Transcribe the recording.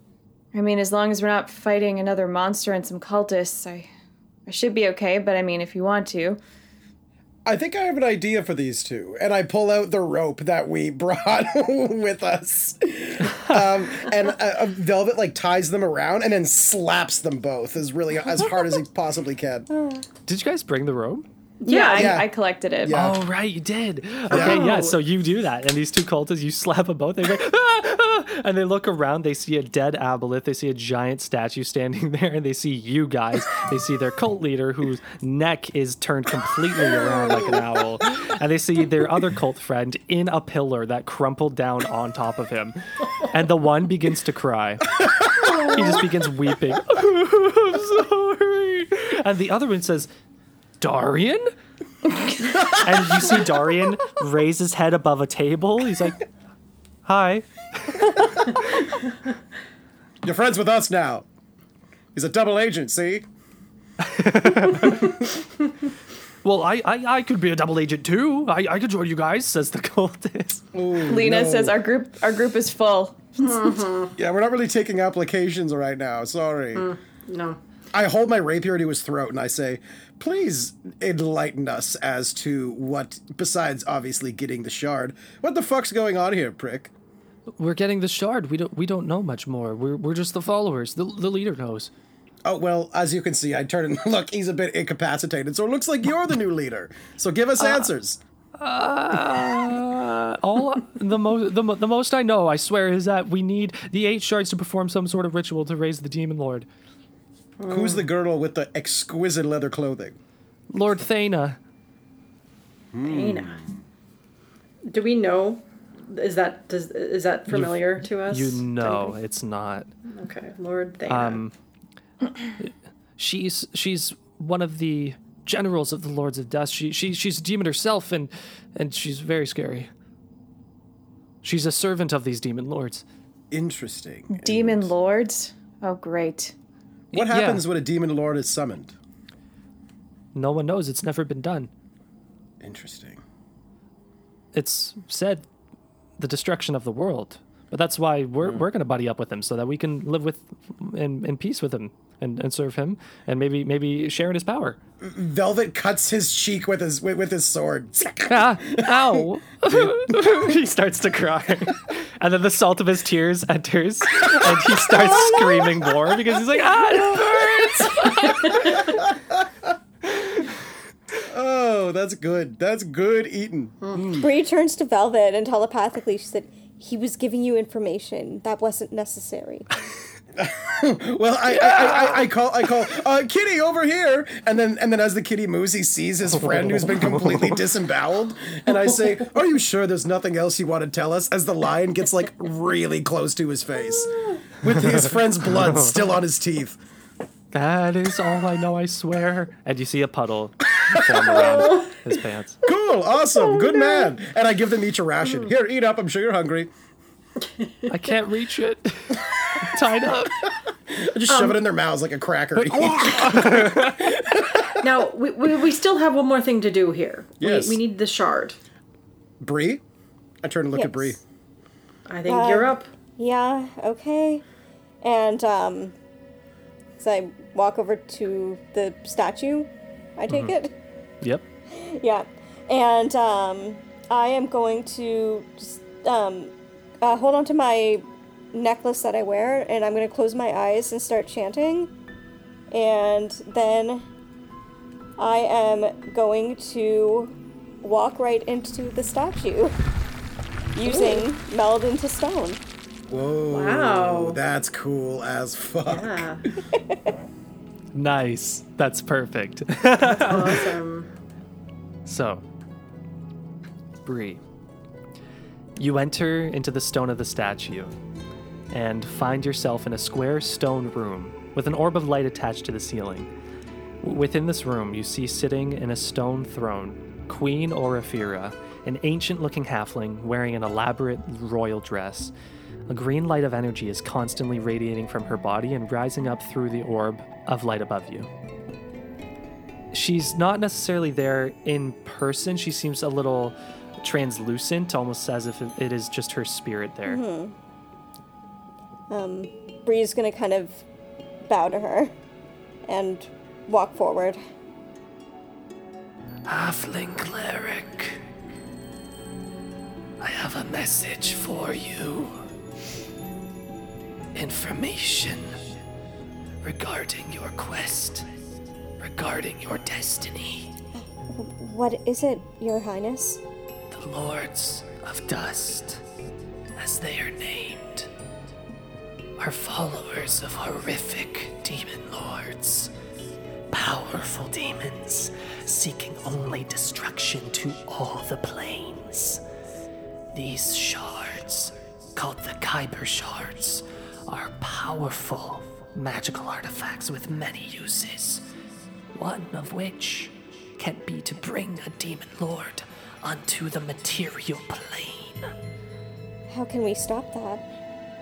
I mean, as long as we're not fighting another monster and some cultists, I, I should be okay. But I mean, if you want to, I think I have an idea for these two, and I pull out the rope that we brought with us, um, and uh, Velvet like ties them around and then slaps them both as really as hard as he possibly can. Did you guys bring the rope? Yeah, Yeah. I, I collected it. Yeah. Oh right, you did. Okay, yeah. So you do that, and these two cultists, you slap them both. They go, "Ah, ah," and they look around. They see a dead aboleth. They see a giant statue standing there, and they see you guys. They see their cult leader, whose neck is turned completely around like an owl, and they see their other cult friend in a pillar that crumpled down on top of him, and the one begins to cry. He just begins weeping. I'm sorry, and the other one says. Darian? and you see Darian raise his head above a table. He's like, "Hi." You're friends with us now. He's a double agent. See? Well, I, I, I could be a double agent too. I, I could join you guys, says the cultist. Lena no. says our group our group is full. Yeah, we're not really taking applications right now. Sorry. Mm, no. I hold my rapier to his throat and I say, "Please enlighten us as to what, besides obviously getting the shard, what the fuck's going on here, prick." We're getting the shard. We don't we don't know much more. We're we're just the followers. The the leader knows. Oh well, as you can see, I turn and look. He's a bit incapacitated, so it looks like you're the new leader. So give us answers. Uh, all the most the, the most I know, I swear, is that we need the eight shards to perform some sort of ritual to raise the demon lord. Who's the girl with the exquisite leather clothing? Lord Thana. Dana. Do we know? Is that does is that familiar to us? You know it's not. Okay, Lord Thana. Um, she's she's one of the generals of the Lords of Dust. She she she's a demon herself, and and she's very scary. She's a servant of these demon lords. Interesting. Demon lords. Oh great. What Yeah. happens when a demon lord is summoned? No one knows. It's never been done. Interesting. It's said the destruction of the world. But that's why we're hmm. we're gonna buddy up with him so that we can live with in, in peace with him and, and serve him and maybe maybe share in his power. Velvet cuts his cheek with his with, with his sword. ah, ow. he starts to cry. And then the salt of his tears enters and he starts screaming more because he's like, ah, it burns. Oh, that's good. That's good eating. Bree turns to Velvet and telepathically she said, "He was giving you information that wasn't necessary." Well, I, I, I, I, I call I call uh, Kitty over here, and then and then as the kitty moves, he sees his friend who's been completely disemboweled, and I say, "Are you sure there's nothing else you want to tell us?" As the lion gets like really close to his face, with his friend's blood still on his teeth. That is all I know, I swear. And you see a puddle form around his pants. Cool, awesome, good man. And I give them each a ration. Here, eat up. I'm sure you're hungry. I can't reach it. Tied up. I just shove it in their mouths like a cracker. now we, we we still have one more thing to do here. Yes. We, we need the shard. Bree, I turn to look at Yes. Bree. I think you're up. Yeah, okay. And um so I walk over to the statue, I take it. Yep. Yeah. And um I am going to just um uh, hold on to my necklace that I wear and I'm going to close my eyes and start chanting. And then I am going to walk right into the statue using meld into stone. Whoa. Wow. That's cool as fuck. Yeah. Nice. That's perfect. That's awesome. So, Bree, you enter into the stone of the statue and find yourself in a square stone room with an orb of light attached to the ceiling. Within this room, you see sitting in a stone throne Queen Orifera, an ancient looking halfling wearing an elaborate royal dress. A green light of energy is constantly radiating from her body and rising up through the orb of light above you she's not necessarily there in person. She seems a little translucent, almost as if it- it is just her spirit there. Um, Bree's gonna kind of bow to her and walk forward. Halfling cleric, I have a message for you. Information regarding your quest, regarding your destiny. What is it, Your Highness? Lords of Dust, as they are named, are followers of horrific demon lords. Powerful demons seeking only destruction to all the planes. These shards, called the Khyber shards, are powerful magical artifacts with many uses. One of which can be to bring a demon lord onto the material plane. How can we stop that?